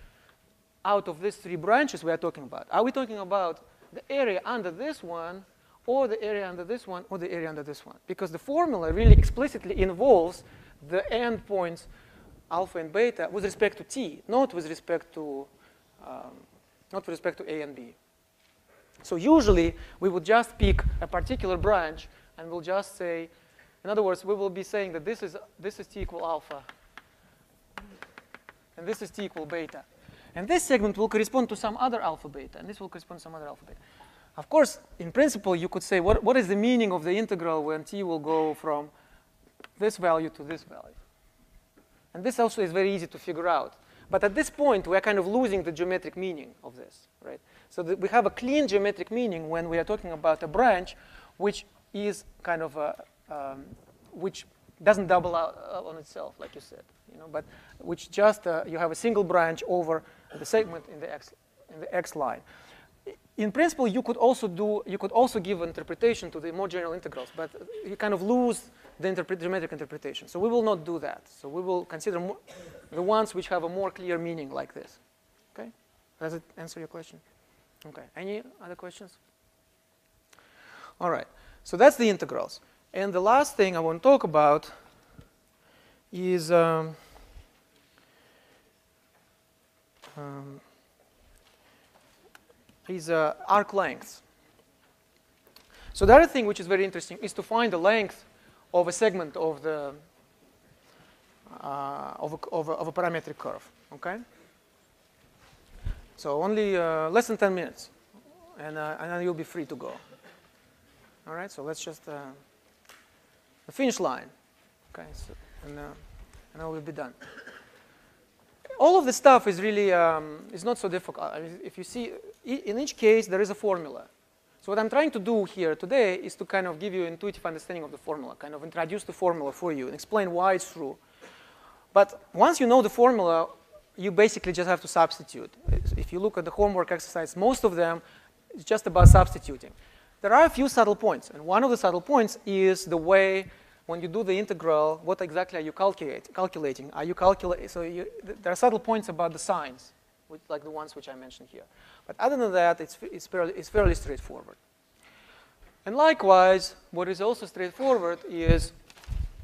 out of these three branches we are talking about. Are we talking about the area under this one, or the area under this one, or the area under this one. Because the formula really explicitly involves the endpoints alpha and beta with respect to t, not with respect to, um, not with respect to a and b. So usually, we would just pick a particular branch, and we'll just say, in other words, we will be saying that this is, this is t equal alpha, and this is t equal beta. And this segment will correspond to some other alpha beta, and this will correspond to some other alpha beta. Of course, in principle, you could say, what, what is the meaning of the integral when t will go from this value to this value? And this also is very easy to figure out. But at this point, we're kind of losing the geometric meaning of this, right? So we have a clean geometric meaning when we are talking about a branch which is kind of a, um, which doesn't double out uh, on itself, like you said, you know, but which just, uh, you have a single branch over the segment in the x, in the x line in principle, you could also do, you could also give an interpretation to the more general integrals, but you kind of lose the interpret geometric interpretation. So we will not do that. So we will consider the ones which have a more clear meaning like this. Okay? Does it answer your question? Okay. Any other questions? All right. So that's the integrals. And the last thing I want to talk about is um, um, is uh, arc length. So the other thing which is very interesting is to find the length of a segment of the uh, of, a, of, a, of, a, parametric curve. Okay. So only uh, less than 10 minutes, and, uh, and then you'll be free to go. All right. So let's just uh, the finish line. Okay. So, and uh, and I will be done all of the stuff is really um, is not so difficult. I mean, if you see, in each case, there is a formula. So what I'm trying to do here today is to kind of give you an intuitive understanding of the formula, kind of introduce the formula for you and explain why it's true. But once you know the formula, you basically just have to substitute. If you look at the homework exercise, most of them is just about substituting. There are a few subtle points, and one of the subtle points is the way when you do the integral, what exactly are you calculate, calculating? Are you calculating? So you, there are subtle points about the signs, which, like the ones which I mentioned here. But other than that, it's, it's, fairly, it's fairly straightforward. And likewise, what is also straightforward is,